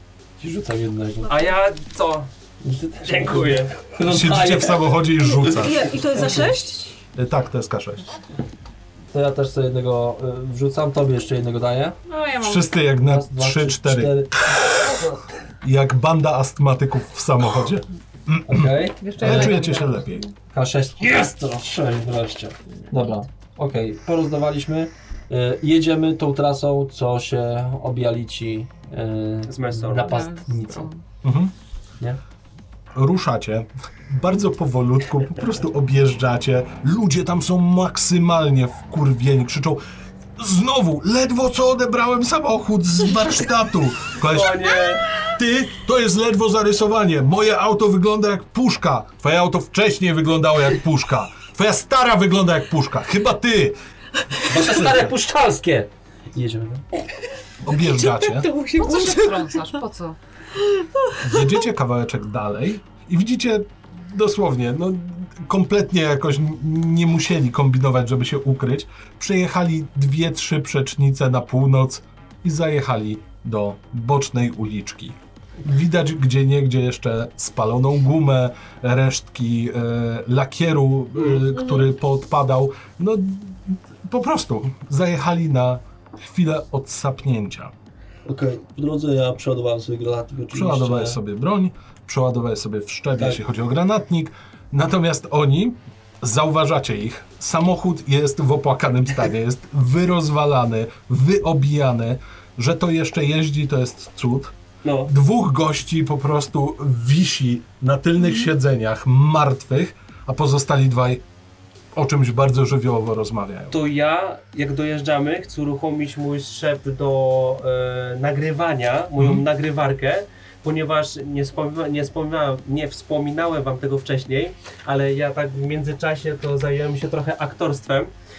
Ci rzucam jednego. A ja co? Ty też- No Dziękuję. Rozdaję. Siedzicie w samochodzie i Tak. rzucasz. Ile? I to jest za sześć? E, Tak, to jest K6. To ja też sobie jednego y, wrzucam, tobie jeszcze jednego daję. No ja mam. Wszyscy jak na Raz, dwa, trzy, 3-4. Jak banda astmatyków w samochodzie. Okej. Jeszcze Ale jeden. czujecie się lepiej. K6. Jest to! 6 wreszcie. Dobra, okej, porozdawaliśmy. Y, jedziemy tą trasą, co się objali ci y, Z Messorą. napastnicą. Tak. Mhm. Nie? Ruszacie. Bardzo powolutku, po prostu objeżdżacie. Ludzie tam są maksymalnie wkurwieni, krzyczą Znowu, ledwo co odebrałem samochód z warsztatu. Koleś, O nie! ty, to jest ledwo zarysowanie. Moje auto wygląda jak puszka. Twoje auto wcześniej wyglądało jak puszka. Twoja stara wygląda jak puszka. Chyba ty. Wasze stare puszczalskie! Jedziemy. Objeżdżacie. Po co się wtrącasz? Po co? Jedziecie kawałeczek dalej i widzicie dosłownie, no kompletnie jakoś n- nie musieli kombinować, żeby się ukryć. Przejechali dwie, trzy przecznice na północ i zajechali do bocznej uliczki. Widać gdzie niegdzie jeszcze spaloną gumę, resztki e, lakieru, e, który poodpadał. No po prostu zajechali na chwilę odsapnięcia. Okej, po drodze ja przeładowałem sobie granatnik Przeładowałeś sobie broń, przeładowałeś sobie w szczep, Tak. jeśli chodzi o granatnik. Natomiast oni, zauważacie ich, samochód jest w opłakanym stanie, jest wyrozwalany, wyobijany. Że to jeszcze jeździ, to jest cud. No, Dwóch gości po prostu wisi na tylnych siedzeniach, martwych, a pozostali dwaj o czymś bardzo żywiołowo rozmawiają. to ja, jak dojeżdżamy, chcę uruchomić mój strzep do e, nagrywania, moją Mhm. nagrywarkę, ponieważ nie, wspomina, nie, wspominałem, nie wspominałem wam tego wcześniej, ale ja tak w międzyczasie to zająłem się trochę aktorstwem.